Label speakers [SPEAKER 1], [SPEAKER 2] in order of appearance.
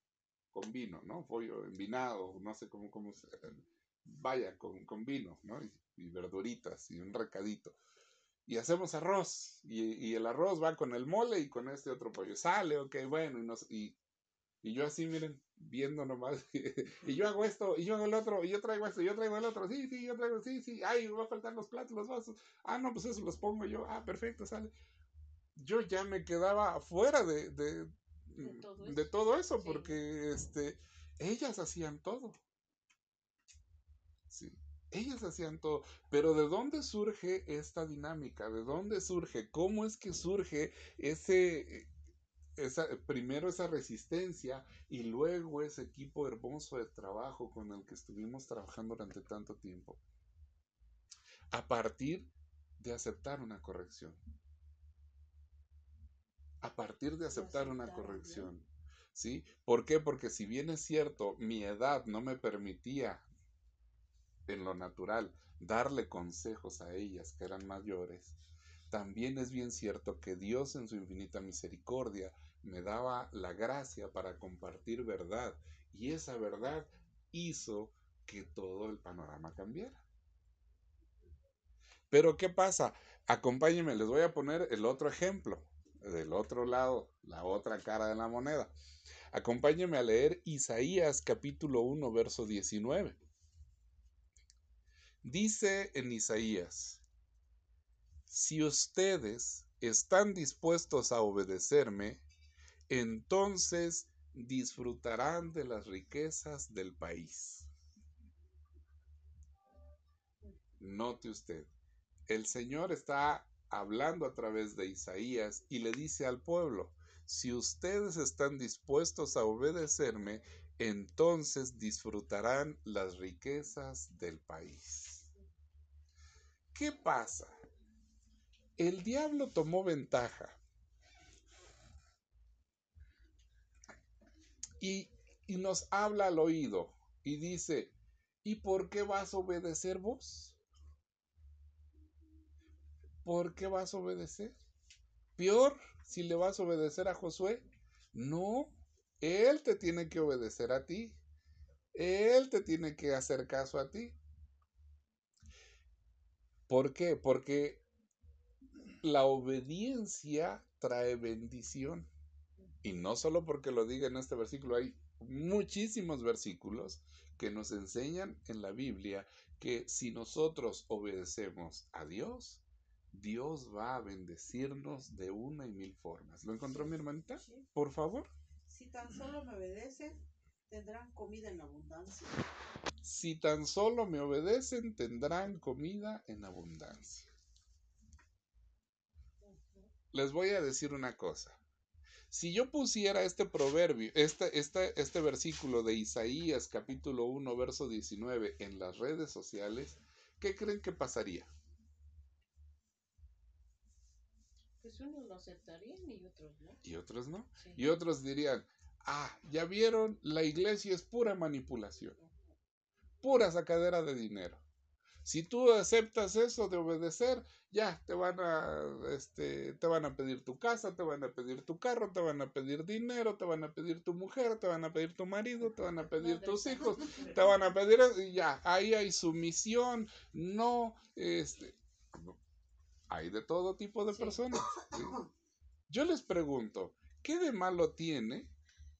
[SPEAKER 1] con vino, ¿no? Pollo envinado, no sé cómo, cómo se, vaya, con, con vino, ¿no? Y, verduritas y un recadito. Y hacemos arroz, y, y, el arroz va con el mole y con este otro pollo. Sale, ok, bueno, y, nos, y, y yo así, miren, viendo nomás, y yo hago esto, y yo hago el otro, y yo traigo esto, y yo traigo el otro, sí, sí, yo traigo, sí, sí, ay, va a faltar los platos, los vasos, ah, no, pues eso los pongo yo, ah, perfecto, sale. Yo ya me quedaba fuera de, de, de todo eso, de todo eso porque este, ellas hacían todo. Sí, ellas hacían todo. Pero ¿de dónde surge esta dinámica? ¿De dónde surge? ¿Cómo es que surge ese, esa, primero esa resistencia y luego ese equipo hermoso de trabajo con el que estuvimos trabajando durante tanto tiempo? A partir de aceptar una corrección a partir de aceptar una corrección. ¿Sí? ¿Por qué? Porque si bien es cierto, mi edad no me permitía en lo natural darle consejos a ellas que eran mayores, también es bien cierto que Dios en su infinita misericordia me daba la gracia para compartir verdad y esa verdad hizo que todo el panorama cambiara. Pero ¿qué pasa? Acompáñenme, les voy a poner el otro ejemplo del otro lado, la otra cara de la moneda. Acompáñeme a leer Isaías capítulo 1, verso 19. Dice en Isaías, si ustedes están dispuestos a obedecerme, entonces disfrutarán de las riquezas del país. Note usted, el Señor está hablando a través de Isaías y le dice al pueblo, si ustedes están dispuestos a obedecerme, entonces disfrutarán las riquezas del país. ¿Qué pasa? El diablo tomó ventaja y, y nos habla al oído y dice, ¿y por qué vas a obedecer vos? ¿por qué vas a obedecer? Peor si le vas a obedecer a Josué. No, Él te tiene que obedecer a ti. Él te tiene que hacer caso a ti. ¿Por qué? Porque la obediencia trae bendición. Y no solo porque lo diga en este versículo, hay muchísimos versículos que nos enseñan en la Biblia que si nosotros obedecemos a Dios, Dios va a bendecirnos de una y mil formas. ¿Lo encontró mi hermanita?
[SPEAKER 2] Sí.
[SPEAKER 1] Por favor.
[SPEAKER 2] Si tan solo me obedecen, tendrán comida en abundancia.
[SPEAKER 1] Si tan solo me obedecen, tendrán comida en abundancia. Les voy a decir una cosa. Si yo pusiera este proverbio, este, este, este versículo de Isaías capítulo 1, verso 19 en las redes sociales, ¿qué creen que pasaría?
[SPEAKER 3] Pues unos lo aceptarían y otros no.
[SPEAKER 1] Y otros no.
[SPEAKER 3] Sí.
[SPEAKER 1] Y otros dirían, ah, ya vieron, la iglesia es pura manipulación, pura sacadera de dinero. Si tú aceptas eso de obedecer, ya te van a, este, te van a pedir tu casa, te van a pedir tu carro, te van a pedir dinero, te van a pedir tu mujer, te van a pedir tu marido, te van a pedir
[SPEAKER 3] Madre.
[SPEAKER 1] tus hijos, te van a pedir, y ya, ahí hay sumisión, no, este, hay de todo tipo de
[SPEAKER 3] Sí.
[SPEAKER 1] personas. Yo les pregunto, ¿qué de malo tiene